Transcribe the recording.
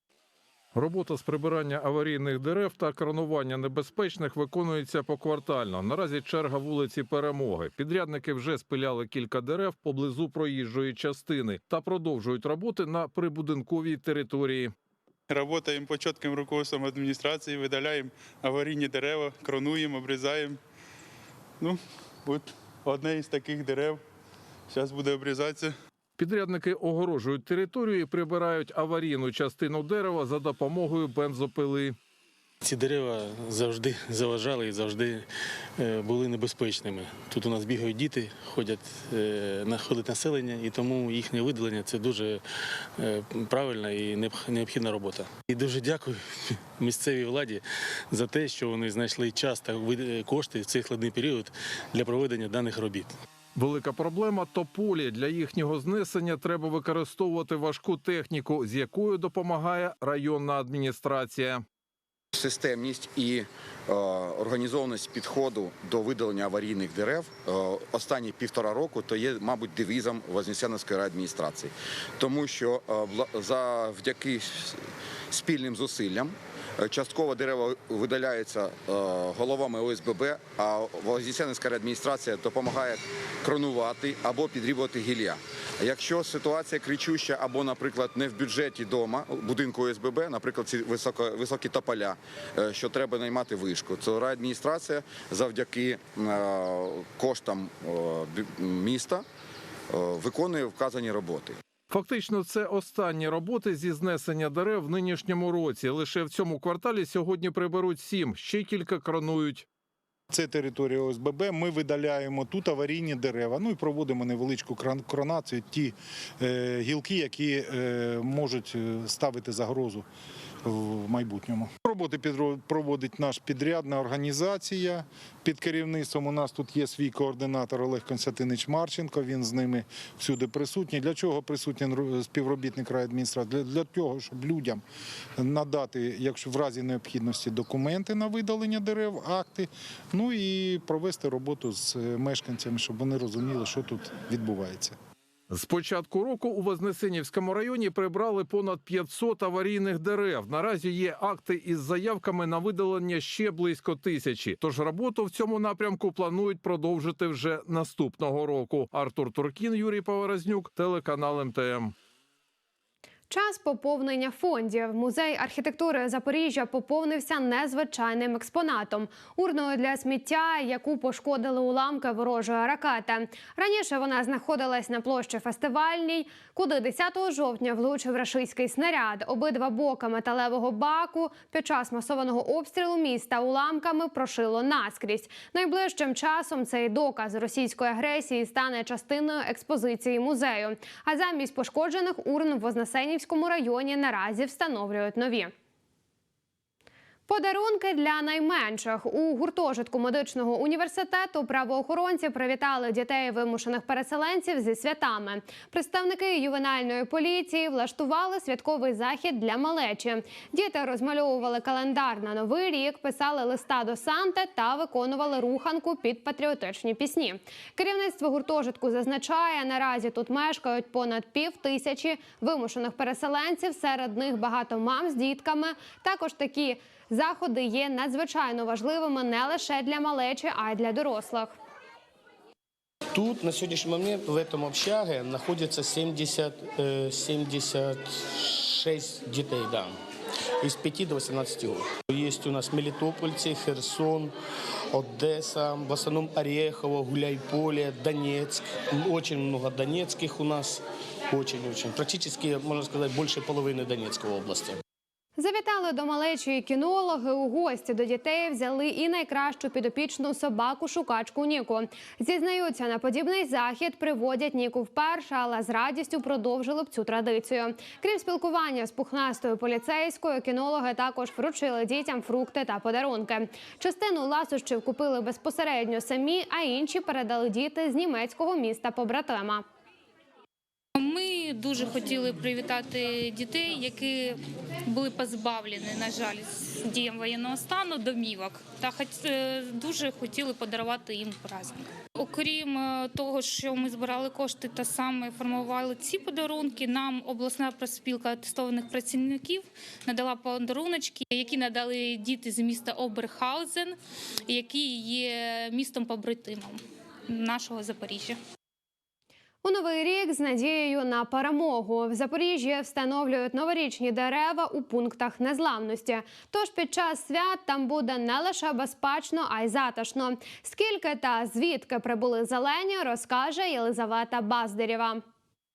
Робота з прибирання аварійних дерев та кронування небезпечних виконується поквартально. Наразі черга вулиці Перемоги. Підрядники вже спиляли кілька дерев поблизу проїжджої частини та продовжують роботи на прибудинковій території. Работаем по четким руководствам администрации, выдаляем аварийные дерева, кронуємо, обрізаємо. Ну, от одне із таких дерев. Зараз буде обрізатися. Підрядники огорожують територію і прибирають аварійну частину дерева за допомогою бензопили. Ці дерева завжди заважали і завжди е, були небезпечними. Тут у нас бігають діти, ходять, е, на- ходить населення, і тому їхнє видалення це дуже е, правильна і необхідна робота. І дуже дякую місцевій владі за те, що вони знайшли час та кошти в цей складний період для проведення даних робіт. Велика проблема тополі. Для їхнього знесення треба використовувати важку техніку, з якою допомагає районна адміністрація. Системність і е, організованість підходу до видалення аварійних дерев е, останні півтора року то є, мабуть, девізом Вознесеновської адміністрації, тому що е, завдяки спільним зусиллям. Е, Частково дерева видаляються е, головами ОСББ, а Вознесеновська адміністрація допомагає кронувати або підрібувати гілля. Якщо ситуація кричуща або, наприклад, не в бюджеті дома, будинку ОСББ, наприклад, ці високі тополя, е, що треба наймати вишку, то райадміністрація завдяки коштам міста виконує вказані роботи. Фактично, це останні роботи зі знесення дерев в нинішньому році. Лише в цьому кварталі сьогодні приберуть сім, ще кілька кронують. Це територія ОСББ. Ми видаляємо тут аварійні дерева. Ну і проводимо невеличку кронацію. Ті е, гілки, які е, можуть е, ставити загрозу в майбутньому. Роботи проводить наш підрядна організація. Під керівництвом у нас тут є свій координатор Олег Константинович Марченко. Він з ними всюди присутній. Для чого присутній співробітник райадміністрації? Для, для того, щоб людям надати, якщо в разі необхідності, документи на видалення дерев, акти. Ну і провести роботу з е, мешканцями, щоб вони розуміли, що тут відбувається. З початку року у Вознесенівському районі прибрали понад 500 аварійних дерев. Наразі є акти із заявками на видалення ще близько тисячі. Тож роботу в цьому напрямку планують продовжити вже наступного року. Артур Туркін, Юрій Поворознюк, телеканал МТМ. Час поповнення фондів. Музей архітектури Запоріжжя поповнився незвичайним експонатом урною для сміття, яку пошкодили уламки ворожої ракети. Раніше вона знаходилась на площі фестивальній, куди 10 жовтня влучив рашистський снаряд. Обидва боки металевого баку під час масованого обстрілу міста уламками прошило наскрізь. Найближчим часом цей доказ російської агресії стане частиною експозиції музею. А замість пошкоджених урн в Вознесенівському районі наразі встановлюють нові. Подарунки для найменших у гуртожитку медичного університету правоохоронці привітали дітей вимушених переселенців зі святами. Представники ювенальної поліції влаштували святковий захід для малечі. Діти розмальовували календар на новий рік, писали листа до Санти та виконували руханку під патріотичні пісні. Керівництво гуртожитку зазначає, наразі тут мешкають понад пів тисячі вимушених переселенців. Серед них багато мам з дітками. Також такі Заходи є надзвичайно важливими не лише для малечі, а й для дорослих. Тут на сьогоднішній момент в цьому общагі знаходиться 70, 76 э, дітей. Да. Із 5 до 18 років. Є у нас Мелітопольці, Херсон, Одеса, в основному Орехово, Гуляйполе, Донецьк. Дуже багато Донецьких у нас. Очень-очень. Практически, можна сказати більше половини Донецкой області. Завітали до малечі і кінологи. У гості до дітей взяли і найкращу підопічну собаку шукачку Ніку. Зізнаються, на подібний захід приводять Ніку вперше, але з радістю продовжили б цю традицію. Крім спілкування з пухнастою поліцейською, кінологи також вручили дітям фрукти та подарунки. Частину ласощів купили безпосередньо самі, а інші передали діти з німецького міста побратима. Дуже хотіли привітати дітей, які були позбавлені, на жаль, з діям воєнного стану домівок, та е, дуже хотіли подарувати їм праздник. Окрім е, того, що ми збирали кошти та саме формували ці подарунки, нам обласна проспілка атестованих працівників надала подаруночки, які надали діти з міста Оберхаузен, які є містом побратимом нашого Запоріжжя. У новий рік з надією на перемогу в Запоріжжі встановлюють новорічні дерева у пунктах незламності. Тож під час свят там буде не лише безпечно, а й затишно. Скільки та звідки прибули зелені, розкаже Єлизавета Баздирєва.